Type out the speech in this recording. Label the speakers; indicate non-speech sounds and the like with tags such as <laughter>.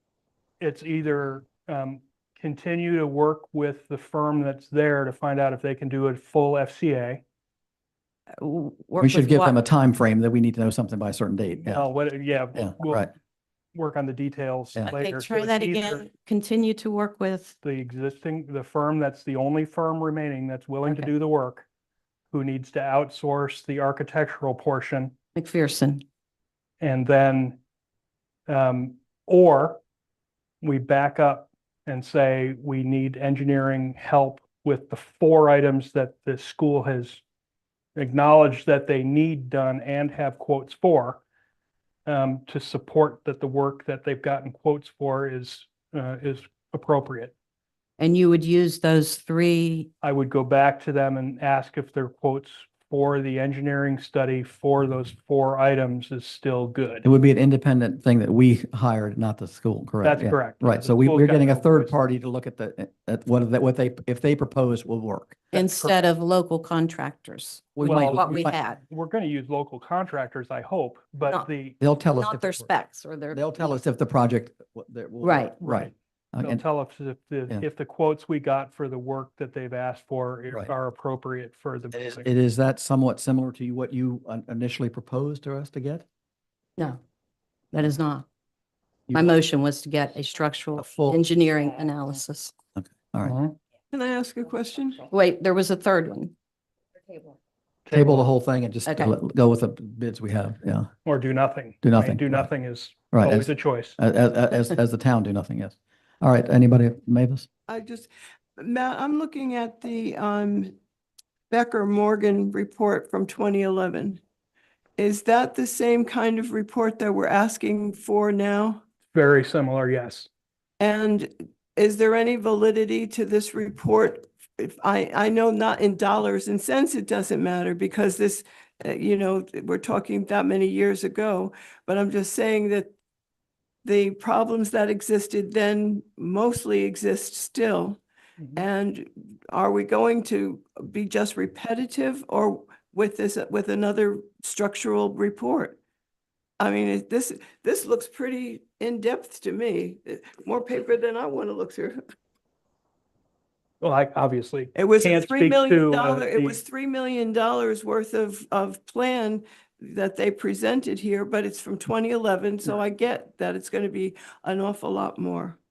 Speaker 1: It's either um, continue to work with the firm that's there to find out if they can do a full FCA.
Speaker 2: We should give them a time frame that we need to know something by a certain date.
Speaker 1: Uh,
Speaker 2: Yeah,
Speaker 1: what- yeah.
Speaker 2: yeah,
Speaker 1: we'll
Speaker 2: right.
Speaker 1: Work on the details
Speaker 2: Yeah.
Speaker 1: later.
Speaker 3: Okay,
Speaker 1: So
Speaker 3: try
Speaker 1: it's
Speaker 3: that
Speaker 1: either
Speaker 3: again. Continue to work with,
Speaker 1: The existing, the firm that's the only firm remaining that's willing to
Speaker 3: Okay.
Speaker 1: do the work, who needs to outsource the architectural portion.
Speaker 3: McPherson.
Speaker 1: And then, um, or we back up and say we need engineering help with the four items that the school has acknowledged that they need done and have quotes for um, to support that the work that they've gotten quotes for is, uh, is appropriate.
Speaker 3: And you would use those three
Speaker 1: I would go back to them and ask if their quotes for the engineering study for those four items is still good.
Speaker 2: It would be an independent thing that we hired, not the school, correct?
Speaker 1: That's
Speaker 2: Yeah.
Speaker 1: correct. yeah,
Speaker 2: Right.
Speaker 1: the
Speaker 2: So we,
Speaker 1: school's
Speaker 2: we're
Speaker 1: got
Speaker 2: getting a
Speaker 1: no
Speaker 2: third
Speaker 1: choice.
Speaker 2: party to look at the, at what, they- what they, if they propose will work.
Speaker 3: instead of local contractors,
Speaker 2: We
Speaker 1: Well,
Speaker 2: might-
Speaker 3: what we
Speaker 2: might-
Speaker 3: had,
Speaker 1: We're going to use local contractors, I hope, but
Speaker 3: Not-
Speaker 1: the,
Speaker 2: They'll tell us.
Speaker 3: not
Speaker 2: if
Speaker 3: their
Speaker 2: it works.
Speaker 3: specs or their.
Speaker 2: They'll tell us if the project. w- that will work.
Speaker 3: Right.
Speaker 2: Right. Uh,
Speaker 1: they'll
Speaker 2: and-
Speaker 1: tell us if
Speaker 2: Yeah.
Speaker 1: the, if the quotes we got for the work that they've asked for
Speaker 2: Right.
Speaker 1: i- are appropriate for the.
Speaker 2: It is,
Speaker 1: building.
Speaker 2: it is that somewhat similar to you- what you un- initially proposed to us to get?
Speaker 3: No, that is not.
Speaker 2: You-
Speaker 3: My motion was to get a
Speaker 2: A
Speaker 3: structural
Speaker 2: full-
Speaker 3: engineering analysis.
Speaker 2: All right.
Speaker 1: Mhm.
Speaker 4: Can I ask a question?
Speaker 3: Wait, there was a third one.
Speaker 2: Table the whole thing and just
Speaker 3: Okay.
Speaker 2: let- go with the bids we have. Yeah.
Speaker 1: Or do nothing.
Speaker 2: Do
Speaker 1: I mean,
Speaker 2: nothing,
Speaker 1: Do
Speaker 2: right.
Speaker 1: nothing is
Speaker 2: Right. Uh,
Speaker 1: always
Speaker 2: As,
Speaker 1: a choice.
Speaker 2: as, as, as the town do nothing. Yes. All right. Anybody, Mavis?
Speaker 4: I just, Matt, I'm looking at the um Becker Morgan report from twenty eleven. Is that the same kind of report that we're asking for now?
Speaker 1: Very similar, yes.
Speaker 4: And is there any validity to this report? If I, I know not in dollars and cents, it doesn't matter because this, uh, you know, we're talking that many years ago. But I'm just saying that the problems that existed then mostly exist still.
Speaker 1: Mhm.
Speaker 4: And are we going to be just repetitive or with this, with another structural report? I mean, it- this, this looks pretty in-depth to me, eh, more paper than I want to look through. <laughs>
Speaker 1: Well, I obviously,
Speaker 4: It was a
Speaker 1: Can't
Speaker 4: three
Speaker 1: speak
Speaker 4: million
Speaker 1: to, uh,
Speaker 4: dollar, it
Speaker 1: the-
Speaker 4: was three million dollars worth of, of plan that they presented here, but it's from twenty eleven, so I get that it's going to be an awful lot more.